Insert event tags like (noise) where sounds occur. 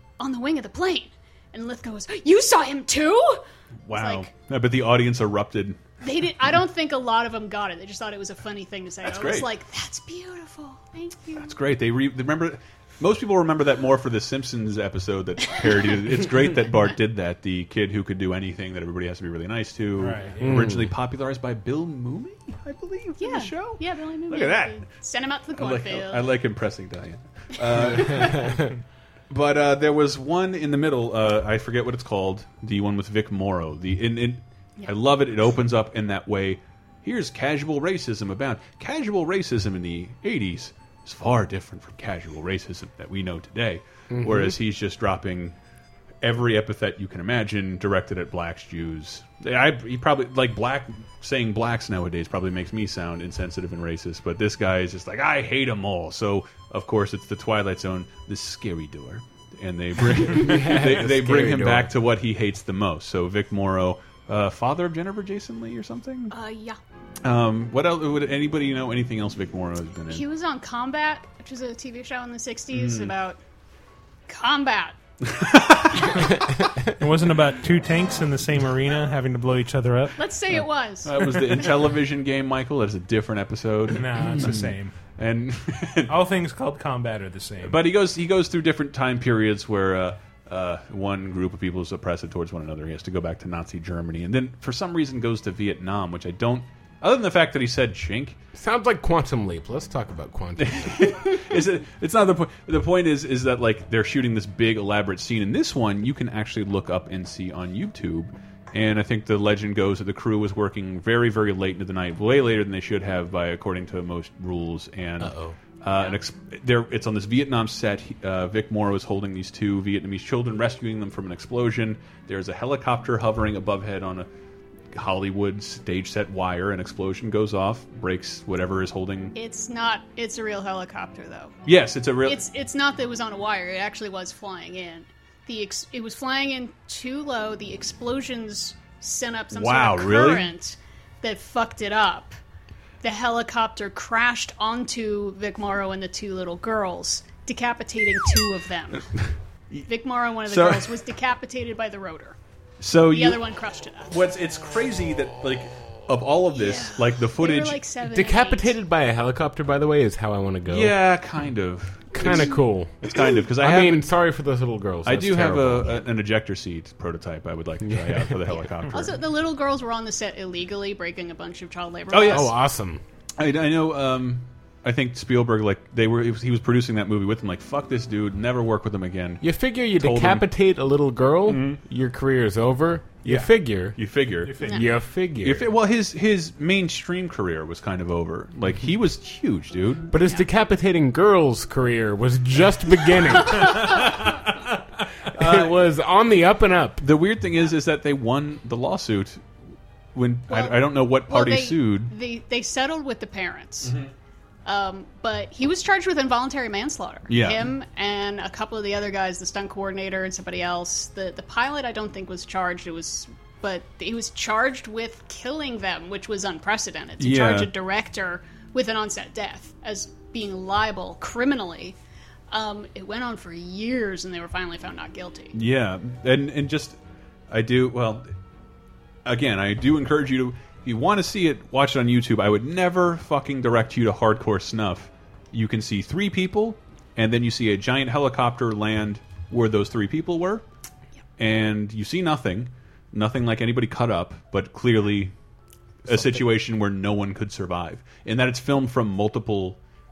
on the wing of the plane," and Lithgow goes, "You saw him too." wow! like- I bet the audience erupted. They did. I don't think a lot of them got it. They just thought it was a funny thing to say. That's I was great. like, "That's beautiful. Thank you." It's great. They, re they remember. Most people remember that more for the Simpsons episode (laughs) that parodied. it's great that Bart did that. The kid who could do anything that everybody has to be really nice to. Right. Originally popularized by Bill Mooney, I believe, in yeah. the show. Yeah, Billy Mooney. Look at that. Send him out to the I like, cornfield. I like impressing Diane. Uh, but uh, there was one in the middle. Uh, I forget what it's called. The one with Vic Morrow. The in, in I love it. It opens up in that way. Here's casual racism about casual racism in the '80s is far different from casual racism that we know today. Whereas he's just dropping every epithet you can imagine directed at blacks, Jews. I he probably like black saying blacks nowadays probably makes me sound insensitive and racist, but this guy is just like I hate them all. So of course it's the Twilight Zone, the scary door, and they (laughs) bring (laughs) they, they bring scary him door. back to what he hates the most. So Vic Morrow. Uh, father of Jennifer Jason Lee or something. uh, yeah. Um, what else would anybody know? Anything else Vic Morrow has been in? He was on Combat, which was a TV show in the '60s Hmm. about combat. It wasn't about two tanks in the same arena having to blow each other up. Let's say Uh, it was. that was the Intellivision game, Michael. That's a different (laughs) episode. No, it's the same. And (laughs) All things called combat are the same. But he goes he goes through different time periods where uh, uh, one group of people is oppressive towards one another. He has to go back to Nazi Germany, and then for some reason goes to Vietnam, which I don't. Other than the fact that he said "chink," sounds like Quantum Leap. Let's talk about Quantum. (laughs) Leap. is it? It's not the point. The point is, is that like they're shooting this big elaborate scene. In this one, you can actually look up and see on YouTube And I think the legend goes that the crew was working very, very late into the night, way later than they should have by according to most rules. And Uh-oh. uh, an ex there, it's on this Vietnam set. He- Uh, Vic Morrow is holding these two Vietnamese children, rescuing them from an explosion. There's a helicopter hovering above head on a Hollywood stage set wire. An explosion goes off, breaks whatever is holding. It's not. It's a real helicopter, though. yes, it's a real. It's it's not that it was on a wire. It actually was flying in. The ex- it was flying in too low. The explosions sent up some Wow, sort of really? current that fucked it up. The helicopter crashed onto Vic Morrow and the two little girls, decapitating two (laughs) of them. Vic Morrow, one of the Sorry. girls, was decapitated by the rotor. so The you, other one crushed to death. What's it's crazy that like of all of this, like the They were footage. like seven. and eight. Decapitated by a helicopter, by the way, is how I want to go. yeah, kind of. kind of cool. It's kind of because I, I, have. mean, sorry for those little girls. I That's do terrible. have a, a- an ejector seat prototype I would like to try out (laughs) for the helicopter. Also, the little girls were on the set illegally, breaking a bunch of child labor. Oh, yes. laws. Oh, awesome! I, I know. Um, I think Spielberg like they were he was, he was producing that movie with him. Like fuck this dude, never work with him again. You figure you Told him- decapitate a little girl, your career is over. You Yeah. figure. You figure. You figure. If it, well, his his mainstream career was kind of over. Like he was huge, dude. But his decapitating girls' career was (laughs) just beginning. Uh, it was on the up and up. The weird thing is, is that they won the lawsuit. When Well- I, I don't know what party they, sued. They they settled with the parents, um, but he was charged with involuntary manslaughter. Yeah. him and a couple of the other guys, the stunt coordinator and somebody else. The the pilot, I don't think was charged. It was, but he was charged with killing them, which was unprecedented. To Yeah. charge a director with an onset death as being liable criminally. Um, it went on for years, and they were finally found not guilty. Yeah, and and just I do well. Again, I do encourage you to if you want to see it, watch it on YouTube. I would never fucking direct you to hardcore snuff. You can see three people, and then you see a giant helicopter land where those three people were, and you see nothing, nothing like anybody cut up, but clearly a situation where no one could survive, and that it's filmed from multiple.